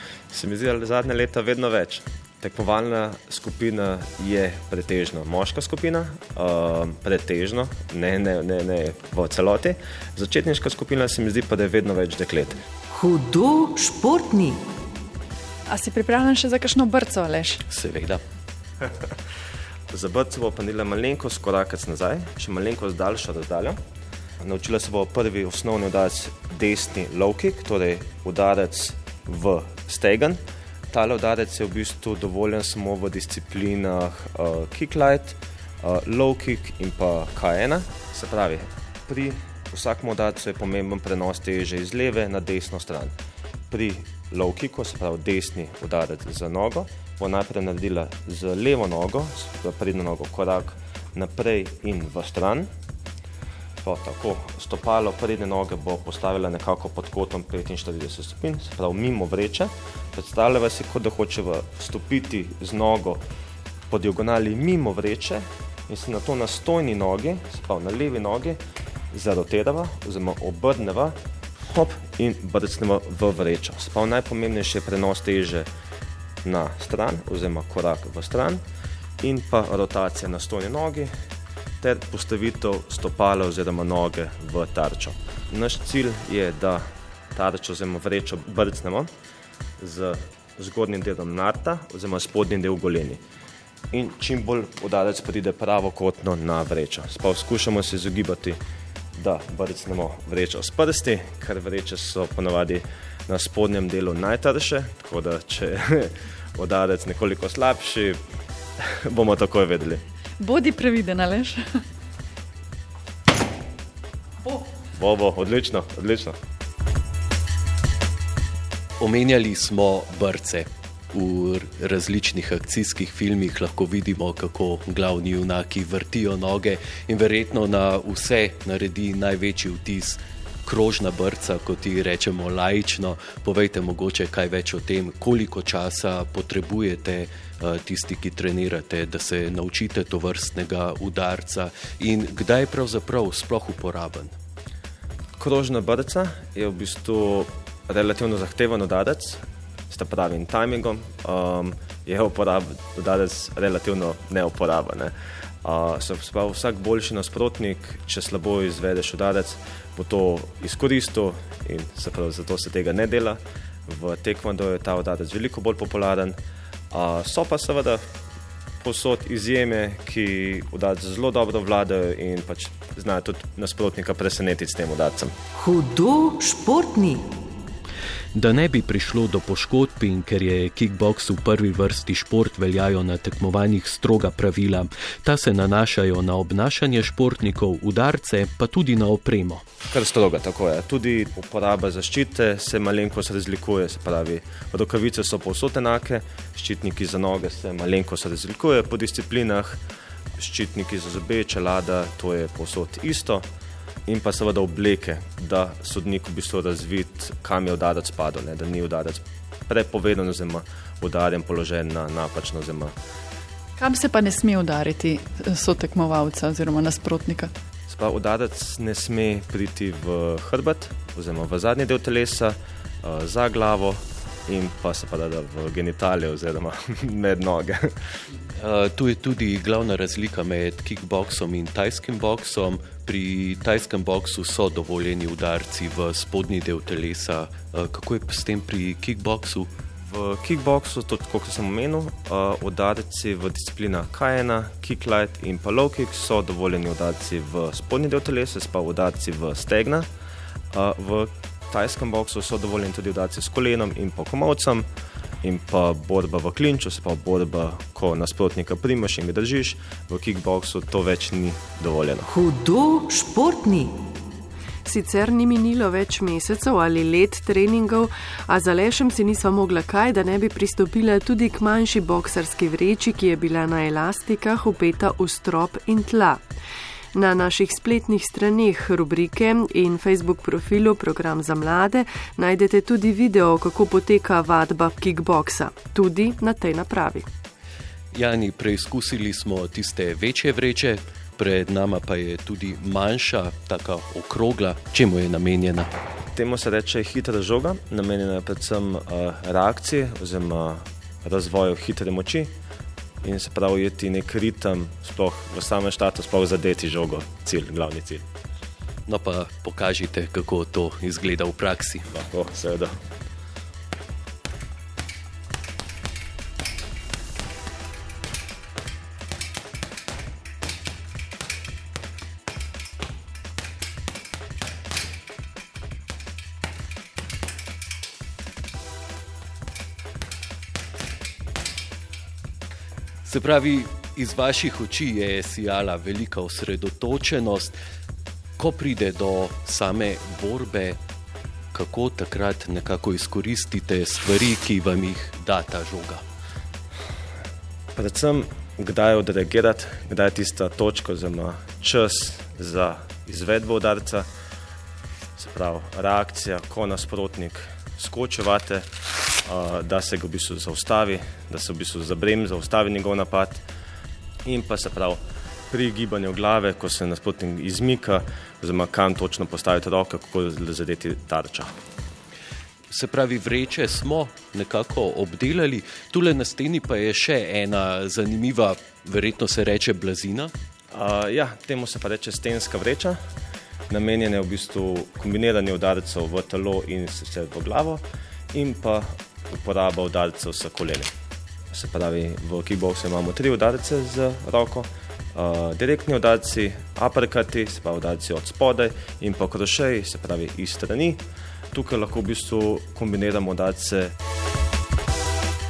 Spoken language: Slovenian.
Se mi zdi, da je zadnje leta vedno več. Tekmovalna skupina je pretežno moška skupina, uh, pretežno, ne, ne, ne, ne v celoti. Začetniška skupina se mi zdi pa, da je vedno več deklet. Hudo športni. A si pripravljen še za kakšno brco, Aleš? Seveda. Za brco bo panila malenkost korakec nazaj, še malenkost daljša razdalja. Naučila se bo prvi osnovni udarec desni low kick, torej udarec v stegen. Tale udarec je v bistvu dovoljen samo v disciplinah uh, kick light, uh, low kick in pa K1. Se pravi, pri vsakem udarcu je pomemben prenos teže iz leve na desno stran. Pri low kicku, se pravi desni udarec za nogo, bo najprej naredila z levo nogo, s prednjo nogo korak naprej in v stran. Pa tako, stopalo prednje noge bo postavila nekako pod kotom 45 stopinj, se pravi mimo vreče. Predstavljava si, kot da hoče vstopiti z nogo po diagonali mimo vreče in se na to na stojni nogi, se pravi na levi nogi, zarotirava oziroma obrneva hop in brcneva v vrečo. Se pravi najpomembnejši je prenos teže na stran oziroma korak v stran in pa rotacija na stojni nogi ter postavitev stopala oziroma noge v tarčo. Naš cilj je, da tarčo oziroma vrečo brcnemo z zgornjim delom narta oziroma spodnjim del goleni. In čim bolj udarec pride pravokotno na vrečo. Spav skušamo se izogibati, da brcnemo vrečo s prsti, ker vreče so ponavadi na spodnjem delu najtrše, tako da če je udarec nekoliko slabši, bomo takoj vedeli. Bodi previden, Aleš. Bo, bo, odlično, odlično. Omenjali smo brce. V različnih akcijskih filmih lahko vidimo, kako glavni junaki vrtijo noge in verjetno na vse naredi največji vtis krožna brca, kot ji rečemo lajično. Povejte mogoče kaj več o tem, koliko časa potrebujete uh, tisti, ki trenirate, da se naučite to vrstnega udarca in kdaj je pravzaprav sploh uporaben. Krožna brca je v bistvu relativno zahteven udarec, s pravim timingom, um, je udarec relativno neuporaben. Ne. Uh, se pravi, vsak boljši nasprotnik, če slabo izvedeš udarec, bo to izkoristil in se pravi, zato se tega ne dela. V tekmondo je ta udarec veliko bolj popularen. Uh, so pa seveda posod izjeme, ki udarce zelo dobro vladajo in pač znajo tudi nasprotnika presenetiti s tem udarcem. Hudo športni. Da ne bi prišlo do poškodb in ker je kickbox v prvi vrsti šport, veljajo na tekmovanjih stroga pravila. Ta se nanašajo na obnašanje športnikov, udarce, pa tudi na opremo. Kar stroga, tako je. Tudi uporaba zaščite se malenkost razlikuje, se pravi, rokavice so povsod enake, ščitniki za noge se malenkost razlikujejo po disciplinah, ščitniki za zobe, čelada, to je povsod isto in pa seveda obleke, da sodnik v bistvu razvid, kam je udarec padel, ne, da ni udarec prepovedan oziroma udarjen položaj na napačno zemljo. Kam se pa ne sme udariti sotekmovalca oziroma nasprotnika? Spa, udarec ne sme priti v hrbet oziroma v zadnji del telesa, uh, za glavo in pa se pa da v genitalije oziroma med noge. Uh, tu je tudi glavna razlika med kickboxom in tajskim boxom. Pri tajskem boksu so dovoljeni udarci v spodnji del telesa. Uh, kako je s tem pri kickboxu? V kickboxu, kot sem omenil, uh, udarci v disciplinah K1, kicklight in pa low kick so dovoljeni udarci v spodnji del telesa, pa udarci v stegna. Uh, v tajskem boksu so dovoljeni tudi udarci s kolenom in pa komovcem in pa borba v klinču, se pa borba, ko nasprotnika primaš in ga držiš, v kickboxu to več ni dovoljeno. Hudo športni. Sicer ni minilo več mesecev ali let treningov, a za lešem si nisva mogla kaj, da ne bi pristopila tudi k manjši boksarski vreči, ki je bila na elastikah upeta v strop in tla. Na naših spletnih straneh rubrike in Facebook profilu Program za mlade najdete tudi video, kako poteka vadba kickboksa, tudi na tej napravi. Jani, preizkusili smo tiste večje vreče, pred nama pa je tudi manjša, tako okrogla, čemu je namenjena. Temu se reče hitra žoga, namenjena je predvsem uh, reakciji oziroma razvoju hitre moči in se pravi, jeti nek ritem, sploh v samem štatu, sploh zadeti žogo, cilj, glavni cilj. No, pa pokažite, kako to izgleda v praksi. Lahko, seveda. Se pravi, iz vaših oči je sijala velika osredotočenost, ko pride do same borbe, kako takrat nekako izkoristite stvari, ki vam jih da ta žoga. Predvsem, kdaj odreagirati, kdaj je tista točka, oziroma čas za izvedbo udarca, se pravi, reakcija, ko nasprotnik skočevate da se ga v bistvu zaustavi, da se v bistvu zabrem, zaustavi njegov napad in pa se pravi pri gibanju glave, ko se nasprotnik izmika, oziroma kam točno postaviti roke, kako zadeti tarča. Se pravi, vreče smo nekako obdelali, tule na steni pa je še ena zanimiva, verjetno se reče blazina. Uh, ja, temu se pa reče stenska vreča, namenjena je v bistvu kombiniranju udarcev v telo in sicer v glavo, in pa uporaba udarcev s koleni. Se pravi, v kickboxu imamo tri udarce z roko, uh, direktni udarci, aprkati, se pravi udarci od spodaj in pa krošej, se pravi iz strani. Tukaj lahko v bistvu kombiniramo udarce.